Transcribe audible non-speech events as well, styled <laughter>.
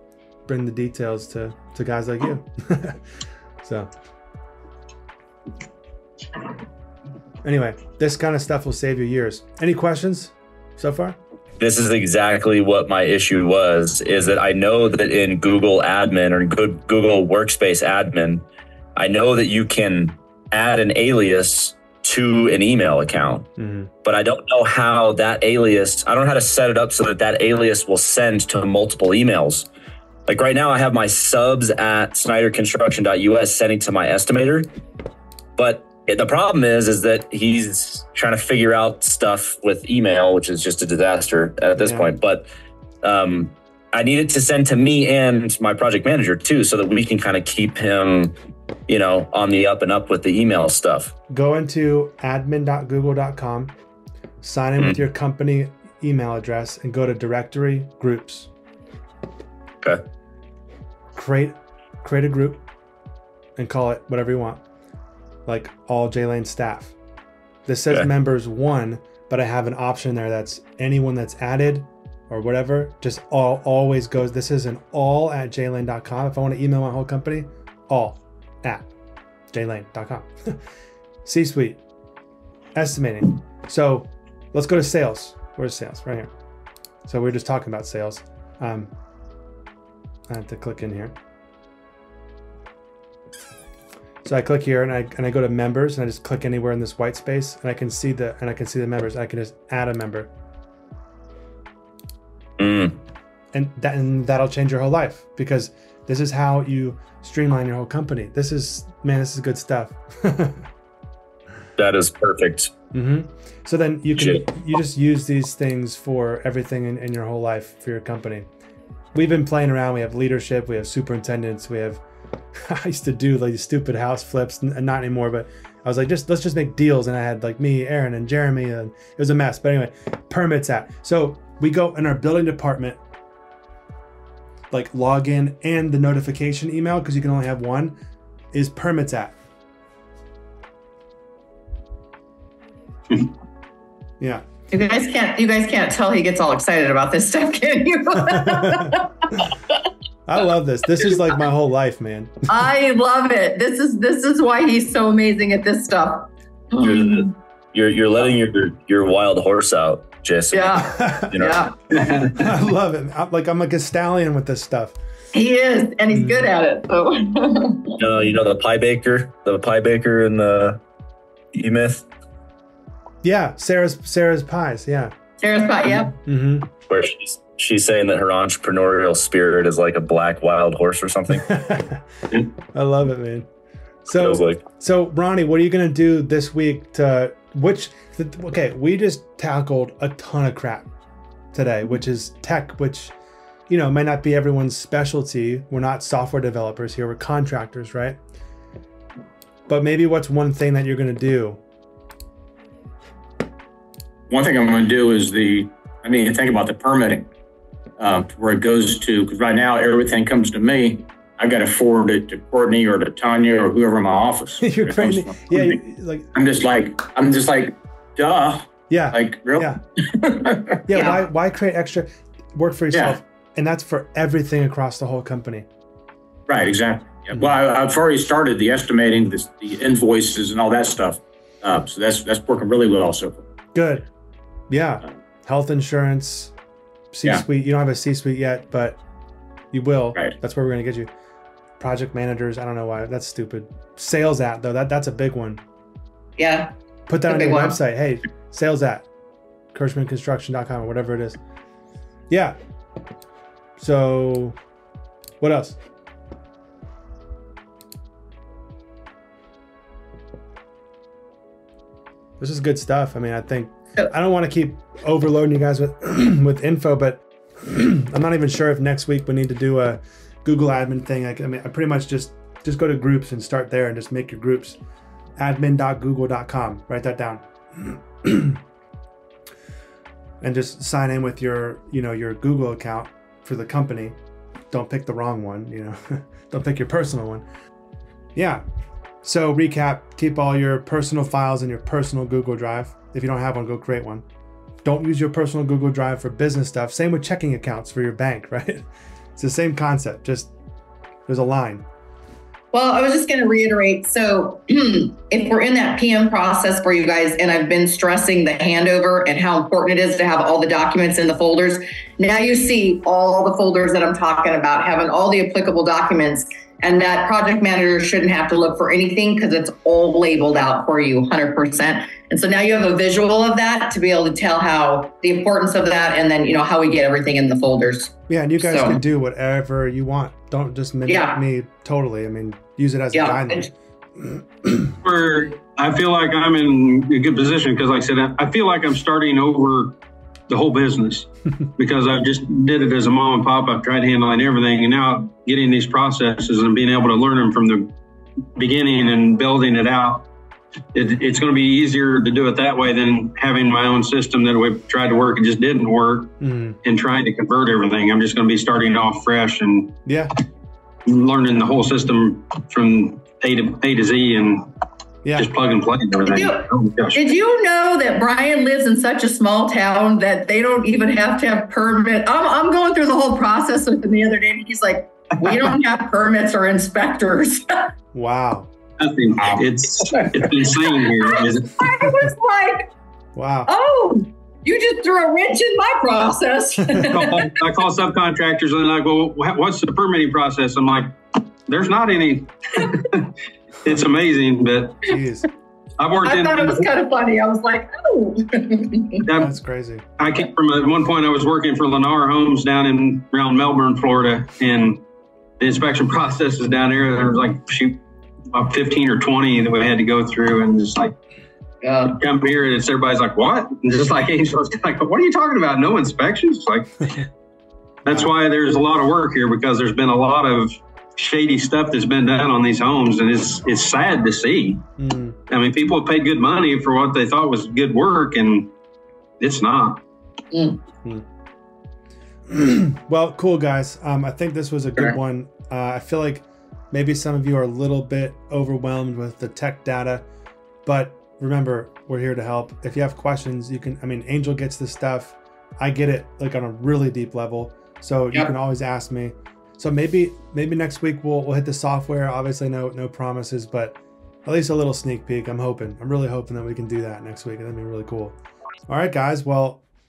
bring the details to to guys like you. <laughs> so anyway, this kind of stuff will save you years. Any questions so far? this is exactly what my issue was is that I know that in Google admin or Good- Google workspace admin, I know that you can add an alias to an email account, Mm-hmm. but I don't know how that alias, I don't know how to set it up so that that alias will send to multiple emails. Like right now, I have my subs at snyderconstruction.us sending to my estimator, but the problem is, is that he's trying to figure out stuff with email, which is just a disaster at this Yeah. point. But um, I need it to send to me and my project manager too, so that we can kind of keep him, you know, on the up and up with the email stuff. Go into admin.google.com, sign in with Mhm. your company email address, and go to directory groups. Okay. Create create a group and call it whatever you want, like all J Lane staff. This says Okay. members one, but I have an option there that's anyone that's added or whatever. Just all always goes. This is an all at jlane.com. If I want to email my whole company, all at jlane.com. <laughs> C suite, estimating. So let's go to sales. Where's sales? Right here. So we are just talking about sales. Um, I have to click in here. So I click here and I and I go to members and I just click anywhere in this white space and I can see the and I can see the members. I can just add a member Mm, and that and that'll change your whole life because this is how you streamline your whole company. This is man, this is good stuff. <laughs> that is perfect. hmm So then you can Shit. you just use these things for everything in, in your whole life for your company. We've been playing around. We have leadership. We have superintendents. We have. <laughs> I used to do like stupid house flips, and not anymore. But I was like, just let's just make deals, and I had like me, Aaron, and Jeremy, and it was a mess. But anyway, permits at. So we go in our building department, like login and the notification email because you can only have one, is permits at. <laughs> yeah. You guys can't. You guys can't tell he gets all excited about this stuff, can you? <laughs> I love this. This is like my whole life, man. I love it. This is this is why he's so amazing at this stuff. You're, you're you're letting your your wild horse out, Jason. Yeah, <laughs> You know, yeah, <laughs> I love it. I'm like I'm like a stallion with this stuff. he is, and he's good at it. So. You know, you know the pie baker, the pie baker in the E Myth, Yeah, Sarah's Sarah's pies. Yeah. Sarah's spot. Yep. hmm where she's she's saying that her entrepreneurial spirit is like a black wild horse or something. <laughs> I love it, man. So was like, so Ronnie, what are you gonna do this week to which? Okay, we just tackled a ton of crap today, which is tech, which you know might not be everyone's specialty. We're not software developers here; we're contractors, right? But maybe what's one thing that you're gonna do? One thing I'm going to do is the, I mean, think about the permitting, uh, where it goes to, because right now everything comes to me. I got to forward it to Courtney or to Tanya or whoever in my office. <laughs> you're When it comes crazy. Yeah, permitting. you- like I'm just like, I'm just like, duh. yeah, Like, really? yeah. <laughs> yeah, Yeah. Why why create extra work for yourself? And that's for everything across the whole company. Right, exactly. Yeah. Well, I, I've already started the estimating, this, the invoices and all that stuff. Uh, so that's that's working really well so far. Good. Yeah. Health insurance, C suite. You don't have a C suite yet, but you will. Right. That's where we're gonna get you. Project managers. I don't know why. That's stupid. Sales at though. That that's a big one. Yeah. Put that on big your one. website. Hey, sales at kirschmanconstruction.com or whatever it is. Yeah. So what else? This is good stuff. I mean, I think So- I don't want to keep overloading you guys with <clears throat> with info, but <clears throat> I'm not even sure if next week we need to do a Google admin thing. I, I mean, I pretty much just just go to groups and start there and just make your groups. Admin.google.com. Write that down. <clears throat> and just sign in with your, you know, your Google account for the company. Don't pick the wrong one, you know. <laughs> Don't pick your personal one. Yeah. So recap, keep all your personal files in your personal Google Drive. If you don't have one, go create one. Don't use your personal Google Drive for business stuff. Same with checking accounts for your bank, <laughs> right? It's the same concept. Just there's a line. Well, I was just going to reiterate. So, <clears throat> if we're in that PM process for you guys, and I've been stressing the handover and how important it is to have all the documents in the folders, now you see all the folders that I'm talking about, having all the applicable documents, and that project manager shouldn't have to look for anything because it's all labeled out for you 100%. And so now you have a visual of that to be able to tell how the importance of that, and then, you know, how we get everything in the folders. Yeah, and you guys So- can do whatever you want. Don't just mimic Yeah. me totally. I mean, use it as a Yeah. guideline. where I feel like I'm in a good position because, like I said, I- I feel like I'm starting over the whole business <laughs> because I just did it as a mom and pop. I've tried handling everything, and now getting these processes and being able to learn them from the beginning and building it out. It, it's going to be easier to do it that way than having my own system that we tried to work and just didn't work Mm, and trying to convert everything. I'm just going to be starting off fresh and yeah, learning the whole system from A to A to Z and yeah. just plug and play and everything. Yeah. Oh. Did you know that Brian lives in such a small town that they don't even have to have permit? I'm, I'm going through the whole process with him the other day, and he's like, "We don't <laughs> have permits or inspectors." <laughs> Wow, Nothing. It's it's insane here. Is it? I was like, wow. "Oh, you just threw a wrench in my process." <laughs> I call, I call subcontractors and they're like, well, what's the permitting process? I'm like, there's not any. It's amazing, but Jeez, I've worked I in. thought it was kind of funny. I was like, "Oh." <laughs> I, that's crazy. I came from at one point. I was working for Lennar Homes down in around Melbourne, Florida, and the inspection <laughs> process is down there. There was like shoot, about 15 or 20 that we had to go through, and just like Yeah. come here, and it's everybody's like, "What?" And just like <laughs> Angel's like, "What are you talking about? No inspections?" It's like that's why there's a lot of work here because there's been a lot of shady stuff that's been done on these homes, and it's it's sad to see. Mm, I mean, people have paid good money for what they thought was good work, and it's not. <clears throat> well, cool guys. Um, I think this was a good Sure. one. Uh, I feel like maybe some of you are a little bit overwhelmed with the tech data, but remember, we're here to help. If you have questions, you can. I mean, Angel gets this stuff. I get it like on a really deep level, so you can always ask me. So maybe maybe next week we'll we'll hit the software. Obviously, no no promises, but at least a little sneak peek. I'm hoping. I'm really hoping that we can do that next week. That'd be really cool. All right, guys. Well,